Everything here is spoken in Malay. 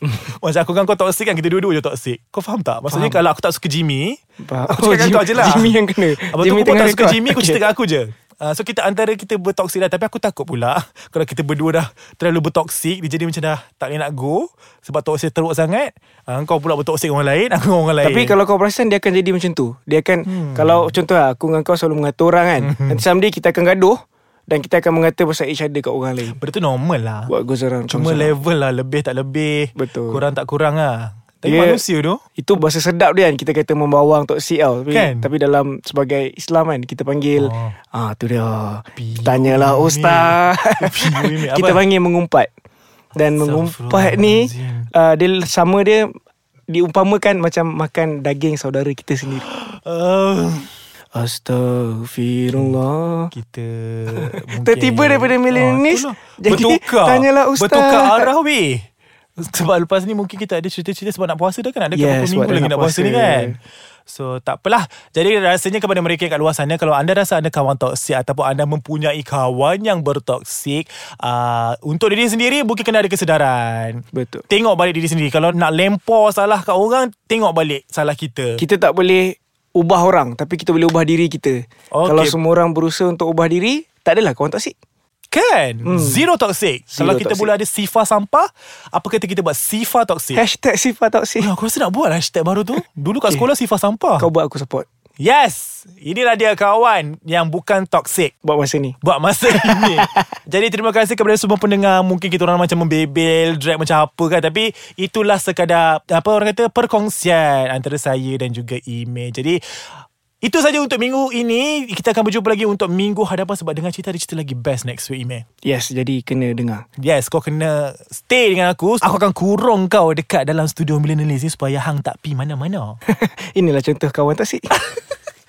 Macam aku dengan kau toksik kan Kita dua-dua je toksik Kau faham tak? Maksudnya Faham. kalau aku tak suka Jimmy Faham. Aku cakap Oh, dengan kau je lah Jimmy- Jimmy yang kena. Abang Jimmy Jimmy tu kau tengah tak suka record. Jimmy Kau cerita Okay. kat aku je uh, So kita antara kita bertoksik lah Tapi aku takut pula Kalau kita berdua dah terlalu bertoksik Dia jadi macam dah tak boleh nak go Sebab toksik teruk sangat uh, Kau pula bertoksik dengan orang lain Aku dengan orang lain Tapi kalau kau perasan Dia akan jadi macam tu Dia akan hmm. Kalau contoh lah Aku dengan kau selalu mengatur orang kan hmm. Nanti someday kita akan gaduh Dan kita akan mengata Pasal each other kat orang lain Benda tu normal lah What goes around Cuma comes around. level lah Lebih tak lebih Betul. Kurang tak kurang lah Tapi Dia- manusia tu Itu bahasa sedap dia kan Kita kata membawang toksik tau tapi, Kan? tapi dalam Sebagai Islam kan Kita panggil Oh. Ah tu dia Piyu Tanyalah ni. ustaz Piyu ni, apa? Kita panggil mengumpat Dan mengumpat ni Astaghfirullahalazim. uh, Dia sama dia Diumpamakan macam Makan daging saudara kita sendiri uh, Ah. Astaghfirullah Kita mungkin- Tiba-tiba daripada millennials, Ah, itulah. jadi Bertukar tanyalah ustaz. Bertukar arah weh Sebab lepas ni mungkin kita ada cerita-cerita Sebab nak puasa dah kan Ada yes, Yes, minggu sebab dah lagi nak nak puasa. ni puasa. kan So tak apalah Jadi rasanya kepada mereka yang kat luar sana Kalau anda rasa anda kawan toksik Ataupun anda mempunyai kawan yang bertoksik uh, Untuk diri sendiri Mungkin kena ada kesedaran Betul. Tengok balik diri sendiri Kalau nak lempar salah kat orang Tengok balik salah kita Kita tak boleh ubah orang Tapi kita boleh ubah diri kita Okey. Kalau semua orang berusaha untuk ubah diri Tak adalah kawan toksik Kan hmm. Zero toxic Zero Kalau kita toxic. boleh ada sifar sampah Apa kata kita buat sifar toxic Hashtag sifat toksik Ya, aku rasa nak buat hashtag baru tu Dulu kat Okay. sekolah sifar sampah Eh. Kau buat aku support Yes Inilah dia kawan Yang bukan toxic Buat masa ni Buat masa ini Jadi terima kasih kepada semua pendengar Mungkin kita orang macam membebel Drag macam apa kan Tapi itulah sekadar Apa orang kata Perkongsian Antara saya dan juga email Jadi Itu saja untuk minggu ini. Kita akan berjumpa lagi untuk minggu hadapan sebab dengar cerita ada cerita lagi best next week, Ime. Yes, jadi kena dengar. Yes, kau kena stay dengan aku. Aku akan kurung kau dekat dalam studio Millennialist ni supaya hang tak pi mana-mana. Inilah contoh kawan toksik.